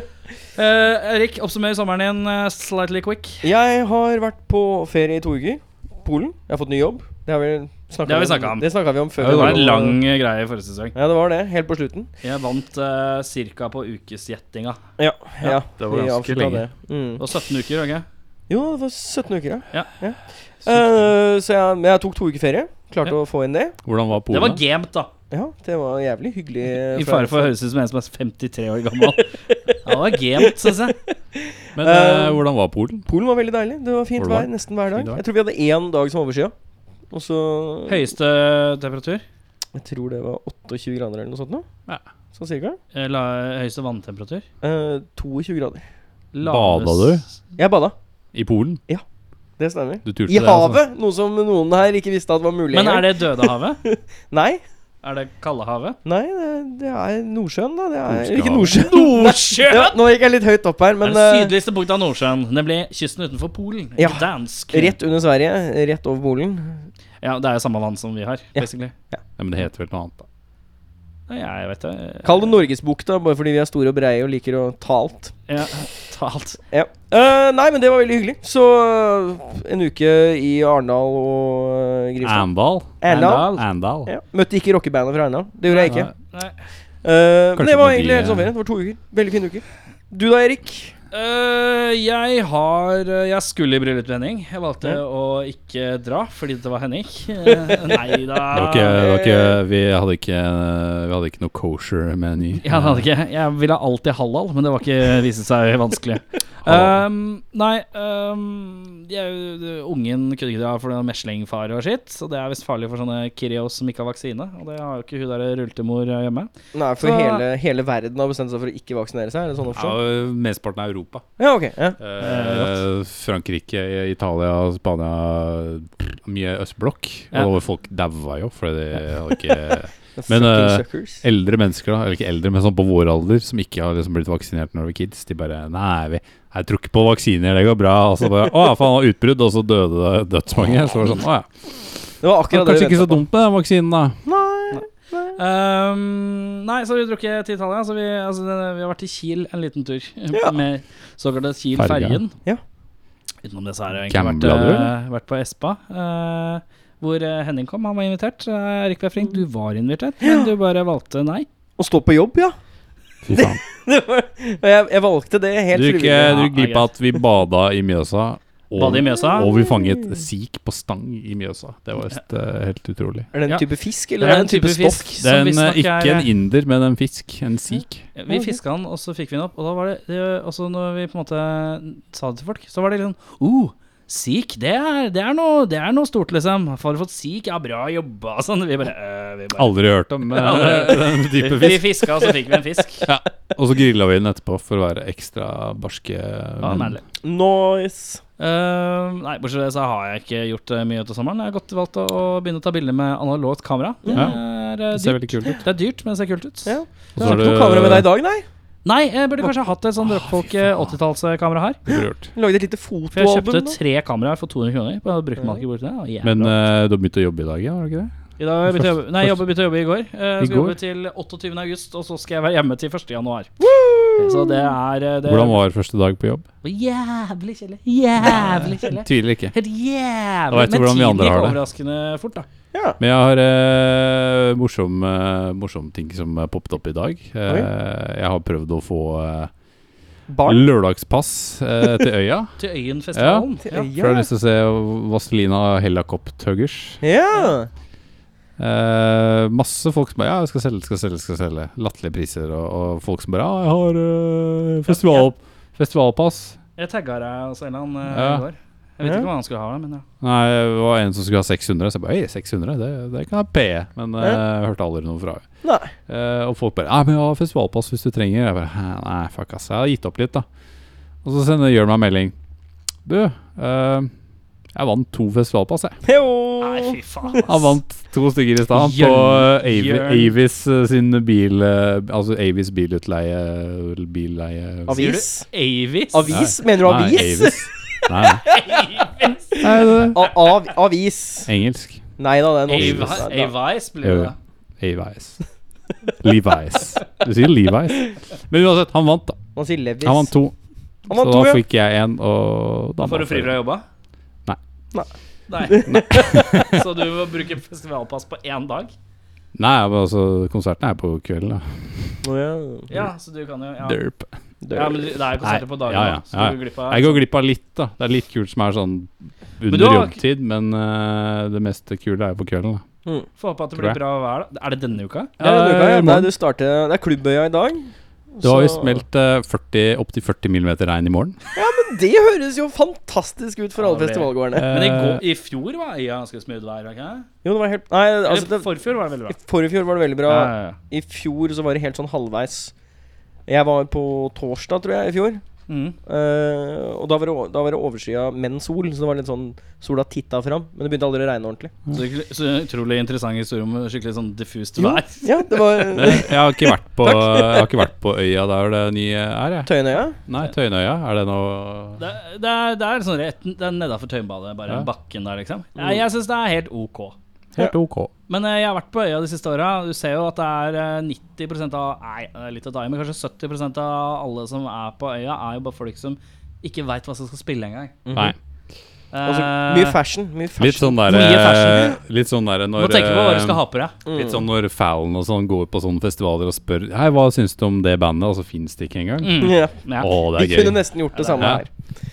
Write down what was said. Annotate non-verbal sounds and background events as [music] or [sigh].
Eh, Eirik, oppsummer sommeren din eh, slightly quick. Jeg har vært på ferie i to uker. Polen. Jeg har fått ny jobb. Det har vi snakket Det har vi snakket om. Det snakket vi om før. Det vi var en på- lang eh, greie i forrige sesong. Ja, det var det. Helt på slutten. Jeg vant uh, ca. på ukesgjettinga. Ja. ja, det var vi ganske avslutta lenge. det. Mm. Det var 17 uker, ikke Jo, det var 17 uker, ja. Ja. Eh, så jeg, men jeg tok to uker ferie. Klarte Ja. å få inn det. Hvordan var Det Polen? var da? gamet, da. Ja, det var jævlig hyggelig. eh, I fra- fare for å høres ut som en som er 53 år gammel. [laughs] Ja, det var gamet, syns jeg. Men eh, hvordan var Polen? Polen var veldig deilig. Det var fint Var det vær varmt? nesten hver dag. Fint vær. Jeg tror vi hadde én dag som overskya. Og så Høyeste temperatur? Jeg tror det var 28 grader eller noe sånt noe. Ja. Sånn cirka. Eh, La, høyeste vanntemperatur? Eh, 22 grader. Laves- Bada du? Jeg bada. I Polen? Det stemmer. Du turte I det? altså. havet! Noe som noen her ikke visste at var mulig. Men er det Dødehavet? Nei, Er det Kaldehavet? nei det, det er Nordsjøen, da. Det er ikke [laughs] Nordsjøhavet. Nordsjøen. Nordsjøen! [laughs] Ja, nå gikk jeg litt høyt opp her, Oh, men det er det eh, sydligste punktet av Nordsjøen, nemlig kysten utenfor Polen. Ja. Dansk. rett under Sverige, rett over Polen. Ja, det er jo samme vann som vi har, Ja. basically. Nei, men det heter vel noe annet, da. Nei, jeg vet det. Kall det Norgesbukta, bare fordi vi er store og breie og liker å ta alt. Ja, talt. Ja. Eh, nei, men det var veldig hyggelig. Så eh, en uke i Arendal og eh, Grimstad. Andal? Arendal. Andal. Ja. Møtte ikke rockebandet fra Arendal. Det gjorde jeg ikke. Nei. Eh, men Kanskje det var fordi, egentlig sånn hele eh, sommerferien. Det var to uker. Veldig fine uker. Du da, Erik? Eh, Eh, jeg har eh, Jeg skulle i bryllup til Henning. Jeg valgte å ikke dra fordi det var Henning. Uh, nei da. Det var ikke, det var ikke, vi, hadde ikke, eh, vi hadde ikke noe kosher-meny. Ja, det hadde ikke. Jeg ville alltid halal, men det var ikke viste seg vanskelig. Halal. Um, nei, um, jeg, ungen kunne ikke dra for det var meslingfare og skitt, så det er visst farlig for sånne kirios som ikke har vaksine. Og det har jo ikke hun der rulletemor hjemme. Nei, for Så- hele, hele verden har bestemt seg for å ikke vaksinere seg? Er det sånn Ja, offshore? og Mesteparten av Europa. Ja, ok. Ja. Eh, Frankrike, Italia, Spania pff, Mye østblokk. Ja. Og folk daua jo fordi de hadde ikke The Men, fucking eh, suckers. Eldre mennesker, da, eller ikke eldre, men sånn på vår alder, som ikke har liksom blitt vaksinert når de var kids, de bare Nei, vi, jeg tror ikke på vaksiner, det går bra. Og så bare Å ja, faen, det var utbrudd, og så døde det dødsmange. Så var det sånn, å ja. Det var Det akkurat det var vi kanskje ikke ventet så dumt med den vaksinen, da. Um, nei, så har vi drukket til Italia. Så vi, altså, det, vi har vært til Kiel en liten tur. Ja. Med såkalt Kiel-fergen. Ja. Utenom det så har jeg egentlig Gambla vært, du, eh, vært på Espa. eh, hvor eh, Henning kom, han var invitert. Eh, Erik Befring, du var invitert, men du bare valgte nei. Å stå på jobb, ja. Fy faen. [laughs] Det var, jeg, jeg valgte det helt Du gikk frivillig. eh, du Ja, gikk glipp av at vi bada i Mjøsa. Badet i Mjøsa. og vi fanget sik på stang i Mjøsa. Det var just, eh, helt utrolig. Er det en Ja. type fisk, eller er det en type, stoff? fisk Det er som en, visstnok eh, ikke er- en inder, men en fisk. En sik. Vi fiska den, og så fikk vi den opp. Og da var det, det og så når vi på en måte sa det til folk, så var det litt sånn oh, Sik, det er, det, er noe, det er noe stort, liksom. Har du fått sik? Ja, bra jobba. Sånn. Vi bare, eh, vi bare Aldri hørt om eh, [laughs] den type Vi [laughs] fisk. fiska, og så fikk vi en fisk. Og så grilla vi den etterpå for å være ekstra barske. Ja, men- nærlig. Nice. Eh, nei, bortsett fra det så har jeg ikke gjort eh, mye til sommeren. Jeg har godt valgt å, å begynne å ta bilder med analogt kamera. Det Ja. er, eh, det ser dyrt. veldig kult ut. det er dyrt, men det ser kult ut. Ja. Og Du så har har ikke noe kamera med deg i dag, nei? Nei, jeg burde kanskje hatt et sånn Rockfolk 80-tallskamera her. Det burde du gjort. Du lagde et lite For jeg fotoalbum. kjøpte da. tre kameraer for 200 kroner. På bruktmarkedet. Men eh, du har begynt å jobbe i dag, ja? Har du ikke det? I dag begynte jeg å jobbe- Nei, jeg jobba- begynte å jobbe i går. Eh, I skal jobbe går? til 28. august, og så skal jeg være hjemme til 1. januar. Så det er eh, det Hvordan var første dag på jobb? var Jævlig kjedelig. Jævlig kjedelig. Tviler ikke. Helt Da jævlig. vet du hvordan vi andre har det. overraskende fort, da. Ja. Men jeg har eh, morsom, eh, morsom ting som eh, poppet opp i dag. Eh, jeg har prøvd å få eh, Barn lørdagspass eh, [laughs] til øya. Til Øyenfestivalen. til Ja. øya. For jeg har lyst til å se Vazelina Helicopthuggers. Ja. Eh, masse folk som bare Ja, jeg skal selge, skal selge, skal selge. Latterlige priser. Og, og folk som bare Ja, jeg har eh, festival, festivalpass. Jeg tagga deg også en eller annen eh, Ja. i går. Jeg vet Ja. ikke hva han skulle ha, men ja. Nei, det var en som skulle ha 600. Så jeg bare Oi, 600? Det, det kan jeg pe. Men eh, jeg hørte aldri noe fra henne. Nei. Eh, og folk bare 'Nei, men jeg har festivalpass hvis du trenger.' Jeg bare «Hæ, Nei, fuck ass. Jeg har gitt opp litt, da. Og så sender Jørn meg en melding. 'Du, eh, jeg vant to festivalpass, jeg.' Nei, Jo. fy faen. ass. Han vant to stykker i stad på Jørn- eh, Avi- Jørn. Avis eh, sin bil eh, Altså Avis bilutleie Billeie Avis. Avis. Avis? Mener du avis? Nei, Avis. Nei, nei, det- [laughs] A- Av, avis. engelsk. Nei da, det er Avis. norsk. Nei, da. Avis blir det. Avis. Eh, Levi's. Du sier Levi's. Men uansett, han vant, da. Man sier Levis. Han vant to. Han vant så da to, ja. fikk jeg en, og da Får du fri fra jobba? Nei. Nei. Nei. [laughs] Så du må bruke festivalpass på én dag? Nei, men altså, konserten er på kvelden, da. Å, ja. Ja, så du kan jo Ja, Derp. Dør. ja men det er jo konserter Nei, på dagen, ja, ja, da, så ja, du går glipp av Jeg går glipp av litt, da. Det er litt kult som er sånn du under har- jobbtid, men eh, det mest kule er jo på kvelden, da. Får håpe at det Tror blir jeg. bra vær, da. Er det denne uka? Det er, denne uka, Eh, ja. i Nei, morgen. du starter, det er klubbøya i dag. det har Så- visst meldt eh, 40, opptil 40 millimeter regn i morgen. Det høres jo fantastisk ut for alle Ja, det- festivalgårdene. Men i, går, Eh, i fjor var øya ganske smooth vær? var det Ikke? Jo, det var helt Nei, altså Eller det, forfjor var det veldig I bra. forfjor var det veldig bra. Ja, ja, ja. I fjor så var det helt sånn halvveis. Jeg var på torsdag, tror jeg, i fjor. Mm. Eh, og da var det, o- da var det overskya, men sol. Så det var litt sånn sola titta fram. Men det begynte aldri å regne ordentlig. Så, det- så utrolig interessant historie om skikkelig sånn diffust vær. Ja, det [laughs] var men Eh, jeg har ikke vært på, jeg har ikke vært på øya der det nye er, jeg. Tøyenøya. Nei, Tøyenøya. Er det noe Det, det, er, det er sånn rett Det er nedafor Tøyenbadet, bare Ja. Mm. bakken der, liksom. Nei, Jeg syns det er helt ok. Helt ok. Men eh, jeg har vært på øya de siste åra. Du ser jo at det er eh, 90 av Nei, det er litt å ta i, men kanskje 70 av alle som er på øya, er jo bare folk som ikke veit hva som skal spille engang. Nei. Eh, Altså, mye fashion. Mye fashion. Litt sånn der, Mye fashion. eh, litt sånn der Må når tenke på hva du eh, skal ha på deg. Mm. Litt sånn når Fallon og sånn går på sånne festivaler og spør Hei, hva syns du om det bandet? Og så fins det ikke engang. Mm. Ja. Ja. Å, det Vi er kunne gøy. nesten gjort det samme Ja. her.